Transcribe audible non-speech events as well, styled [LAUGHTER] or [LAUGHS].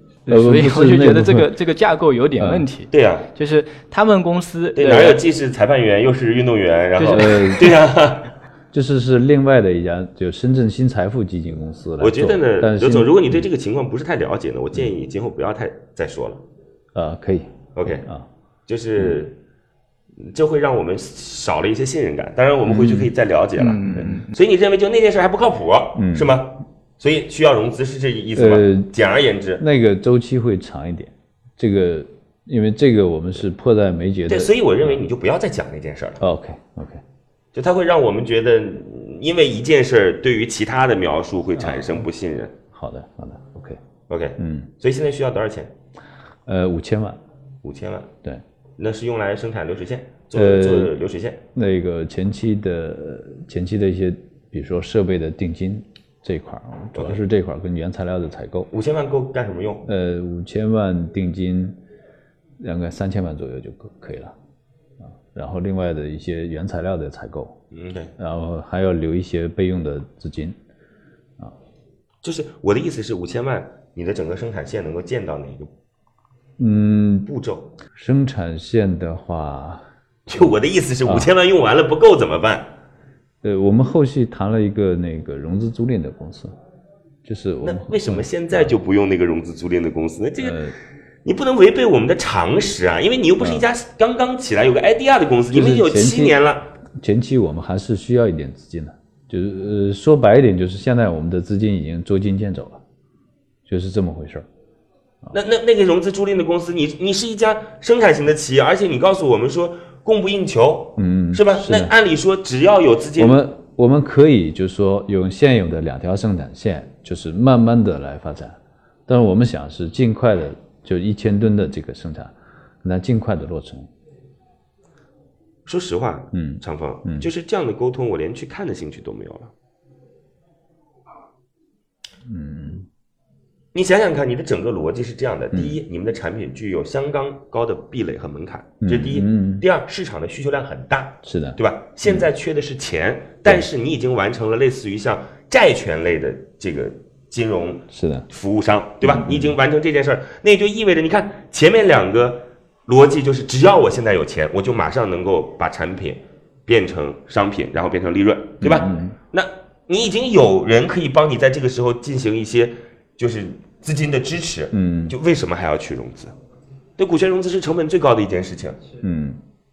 呃所以不是我就觉内得部嗯这个会这个架构有点问题。对呀、啊就是他们公司对，的哪有既是裁判员又是运动员，然后、呃，对 [LAUGHS] 啊呀、就是是另外的一家，就深圳新财富基金公司来做。嗯我觉得呢，但是嗯刘总，新如果你对这个情况不是太了解呢，我建议你今后不要太再说了。啊，可以 OK，啊，就是这会让我们少了一些信任感。当然，我们回去可以再了解了。对所以你认为就那件事还不靠谱，嗯是吗？所以需要融资是这意思吗？呃简而言之，那个周期会长一点，这个因为这个我们是迫在眉睫的对，。所以我认为你就不要再讲那件事儿了。 OK OK，就它会让我们觉得，因为一件事儿对于其他的描述会产生不信任。好的好的，OK， OK，嗯，所以现在需要多少钱？呃，五千万，五千万。对，那是用来生产流水线，做呃做流水线。那个前期的前期的一些，比如说设备的定金这一块儿，主要是这块儿跟原材料的采购，五千万够干什么用？呃，五千万定金，大概三千万左右就可可以了，啊，然后另外的一些原材料的采购，嗯，对，然后还要留一些备用的资金，就是我的意思是五千万，你的整个生产线能够建到哪一个嗯，步骤？生产线的话，就我的意思是啊五千万用完了不够怎么办？呃，我们后续谈了一个那个融资租赁的公司，就是我那们为什么现在就不用那个融资租赁的公司呢？这个呃，你不能违背我们的常识啊，因为你又不是一家刚刚起来有个 idea 的公司，你嗯就是们已经有前七期啊年了。前期我们还是需要一点资金的，就是呃说白一点，就是现在我们的资金已经捉襟见肘了，就是这么回事儿。那那那个融资租赁的公司，你你是一家生产型的企业，而且你告诉我们说供不应求，嗯，是吧？是的那按理说只要有资金，我们我们可以就是说用现有的两条生产线，就是慢慢的来发展，但是我们想是尽快的，就一千吨的这个生产，那尽快的落成。说实话，嗯长峰，就是这样的沟通，我连去看的兴趣都没有了。嗯，你想想看，你的整个逻辑是这样的：第嗯一，你们的产品具有相当高的壁垒和门槛，这是第一；嗯嗯嗯第二，市场的需求量很大，是的，对吧？现在缺的是钱，但是你已经完成了类似于像债权类的这个金融是的，服务商，对吧？你已经完成这件事儿，那也就意味着，你看前面两个逻辑就是，只要我现在有钱，我就马上能够把产品变成商品，然后变成利润，对吧？那你已经有人可以帮你在这个时候进行一些就是资金的支持，嗯就为什么还要去融资？对，股权融资是成本最高的一件事情，嗯，